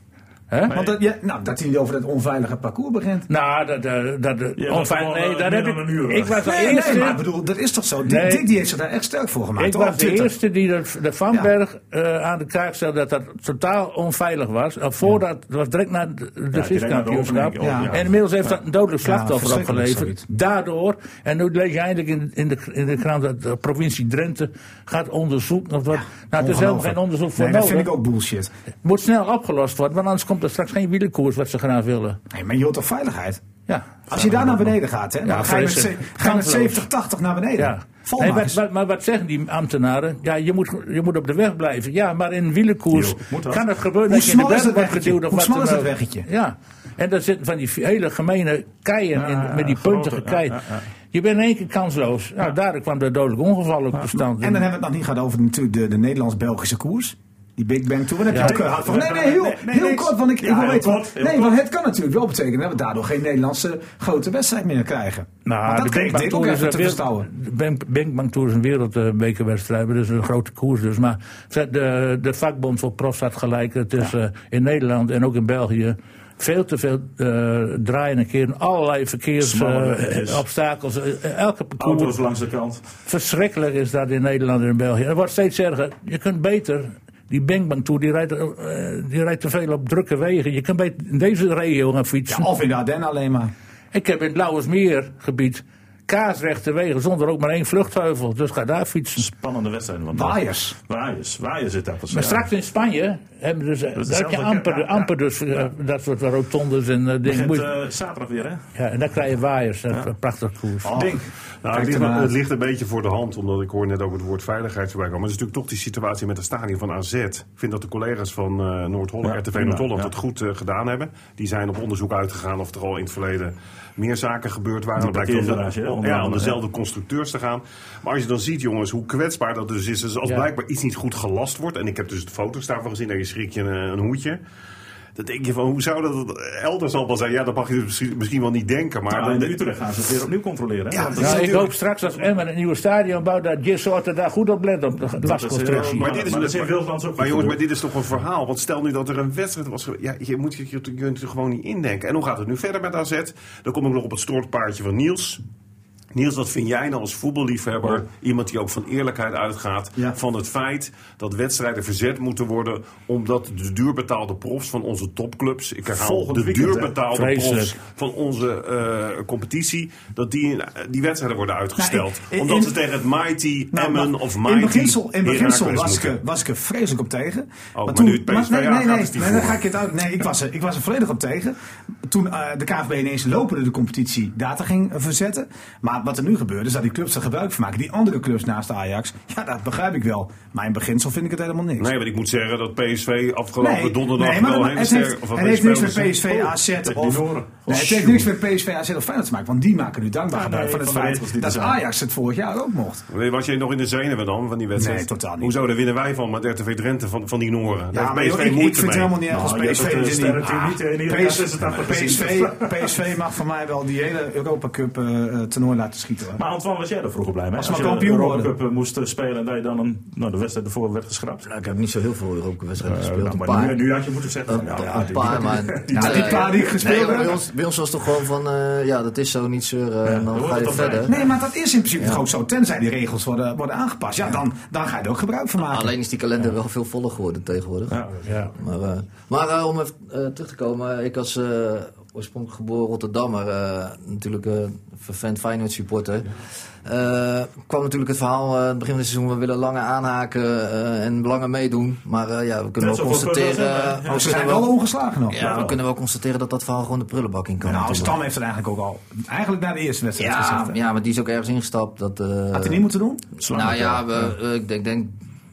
Hè? Want dat, ja, nou, dat hij over dat onveilige parcours begint. Nou, dat, dat, dat, dat Ja, dat nee, eh, heb meer dan ik, een uur, ik was de Nee, eerste, nee, maar ik bedoel, dat is toch zo? Nee. Dick die heeft zich daar echt sterk voor gemaakt. ik was de eerste die de, de Vanberg eh, aan de kaak stelde dat dat totaal onveilig was. Uh, voordat, het was direct na de, de viskampioenschap. ja. En inmiddels heeft dat een dodelijk slachtoffer opgeleverd. zoiets. Daardoor, en nu lees je eindelijk in, in, de, in de krant dat de provincie Drenthe gaat onderzoeken. Of wat. nou, het is helemaal geen onderzoek voor nee, dat nodig. vind ik ook bullshit. Moet snel opgelost worden, want anders komt er straks geen wielenkoers wat ze graag willen. Nee, maar je hoort toch veiligheid? Ja. Als je daar naar beneden gaat, hè, Ja, dan ga je met, ze- vreselijk. ga je met Kansloos. 70, 80 naar beneden. Ja. Nee, Volmakers. wat, wat- maar wat zeggen die ambtenaren? Ja, je moet, je moet op de weg blijven. Ja, maar in wielenkoers dat? kan het gebeuren Hoe dat je in de berg dat wordt weggetje? geduwd Hoe smal dan is dat ook. weggetje? Ja, en daar zitten van die hele gemene keien in, Ja, met die puntige keien. Je bent in één keer kansloos. Nou, daar kwam de dodelijk ongeval ook tot stand. En dan hebben we het nog niet gehad over natuurlijk de, de Nederlands-Belgische koers. Die Big Bang Tour. Dan heb je Ja. eh, van. Nee, nee, heel, Nee, nee, heel niks. kort. Want ik, ik wil weten. kort, nee, want het kan natuurlijk wel betekenen dat we daardoor geen Nederlandse grote wedstrijd meer krijgen. Nou, Want dat de is even een te verstouwen. Tour is een wereldbekerwedstrijd. Dat is een grote koers dus. Maar de, de vakbond voor profs had gelijk. Het is eh, in Nederland en ook in België veel te veel eh, draaien en keren. Allerlei Smalle wegjes. verkeersobstakels. elke parcours. Auto's langs de kant. Verschrikkelijk is dat in Nederland en in België. Het wordt steeds erger. Je kunt beter Die Bankbank Tour, die rijdt, eh, die rijdt te veel op drukke wegen. Je kan bij in deze regio gaan fietsen. Ja, of in de Ardennen alleen maar. Ik heb in het Lauwersmeergebied kaasrechte wegen zonder ook maar één vluchtheuvel. Dus ga daar fietsen. Spannende wedstrijden. Want Waaiers. Waaiers. Waaiers zit dat. Maar straks in Spanje hebben dus, daar heb je amper, ja, amper ja. dus eh, dat soort rotondes en eh, dingen. Begint eh, zaterdag weer, hè? ja, en dan krijg je waaiers. Dat prachtig koers. Ding. Nou, Kijk het, ligt, het ligt een beetje voor de hand, omdat ik hoor net ook het woord veiligheid voorbij komen. Maar het is natuurlijk toch die situatie met het stadion van AZ. Ik vind dat de collega's van eh, Noord-Holland, Ja, RTV Noord-Holland, ja. het goed gedaan hebben. Die zijn op onderzoek uitgegaan of er al in het verleden meer zaken gebeurd waren. Dan blijkt onder ja, om dezelfde constructeurs te gaan. Maar als je dan ziet, jongens, hoe kwetsbaar dat dus is. Dus als Ja. blijkbaar iets niet goed gelast wordt. En ik heb dus de foto's daarvan gezien, daar je schrik je een, een hoedje. Dan denk je van, hoe zou dat elders al wel zijn? Ja, dat mag je misschien, misschien wel niet denken. Maar dan- in Utrecht gaan ze het weer opnieuw controleren. Hè? Ja, Nou, is ik hoop straks als Emmen een nieuwe stadion bouwt, dat Gissorten daar goed op let op de glasconstructie. eh, Maar dit is, maar jongens, maar dit is toch een verhaal. Want stel nu dat er een wedstrijd was. Ja, je moet je, je, je kunt er gewoon niet indenken. En hoe gaat het nu verder met AZ? Dan kom ik nog op het stortpaardje van Niels. Niels, wat vind jij nou als voetballiefhebber? Iemand die ook van eerlijkheid uitgaat. Ja. Van het feit dat wedstrijden verzet moeten worden. Omdat de duurbetaalde profs van onze topclubs. Ik herhaal, de weekend, duurbetaalde profs van onze eh, competitie. Dat die, die wedstrijden worden uitgesteld. Nou, in- omdat in- ze tegen het Mighty Nou, Emmen maar of in Mighty beginsel, in beginsel Heracles was, ik, er- was ik er vreselijk op tegen. maar nu het PSV nee, nee, nee, nee, dan voor. ga ik het. Nee, ik was, er, ik was er volledig op tegen. Toen eh, de KVB ineens lopende de competitie data ging verzetten. Maar wat er nu gebeurt, is dat die clubs er gebruik van maken. Die andere clubs naast Ajax, ja, dat begrijp ik wel. Maar in beginsel vind ik het helemaal niks. Nee, want ik moet zeggen dat PSV afgelopen donderdag nee, maar, wel maar hele het sterk... heeft, of het heeft niks met PSV, Oh, AZ of... Nee, het heeft niks met PSV, AZ of Feyenoord te maken. Want die maken nu dankbaar gebruik nee, van het van feit dat. Ajax het vorig jaar ook mocht. Was jij nog in de zenuwen dan van die wedstrijd? Nee, totaal niet. Hoezo, daar winnen wij van met RTV Drenthe van, van die Noren. Ja, maar PSV ik, vind het helemaal niet erg als Nou, PSV eh, iedere PSV, mag voor mij wel die hele Europa Cup eh, eh, laten schieten. hoor. Maar Antoine, was jij er vroeger blij mee? Als je kampioen de Europa worden. Cup eh, moest eh, spelen en dat je dan een, nou, de wedstrijd ervoor werd geschrapt. Nou, ik heb niet zo heel veel Europa-wedstrijden Eh, gespeeld. nou, een maar paar. nu, nu had je moeten zeggen. Een, van, ja, een die- paar, maar... Ja, die paar die ik gespeeld nee, heb. bij, ons, bij ons was het toch gewoon van... eh, ja, dat is zo, niet zeuren. Ja, en dan ga je verder. bij. Nee, maar dat is in principe toch ook zo. Tenzij die regels worden, worden aangepast. Ja, dan, dan ga je er ook gebruik van maken. Alleen is die kalender wel veel voller geworden tegenwoordig. Ja. Ja. Maar, maar om even eh, terug te komen. Ik als eh, oorspronkelijk geboren Rotterdammer, eh, natuurlijk eh vervent Feyenoord supporter. eh, kwam natuurlijk het verhaal aan het begin van het seizoen, we willen langer aanhaken en langer meedoen. Maar ja, we kunnen wel constateren... we zijn wel ongeslagen nog. ja, we kunnen wel constateren dat dat verhaal gewoon de prullenbak in kan. Nou. Stam heeft het eigenlijk ook al. Eigenlijk na de eerste wedstrijd ja, gezegd. ja, maar die is ook ergens ingestapt. Dat, Had hij niet moeten doen? nou ja, we, ik denk, denk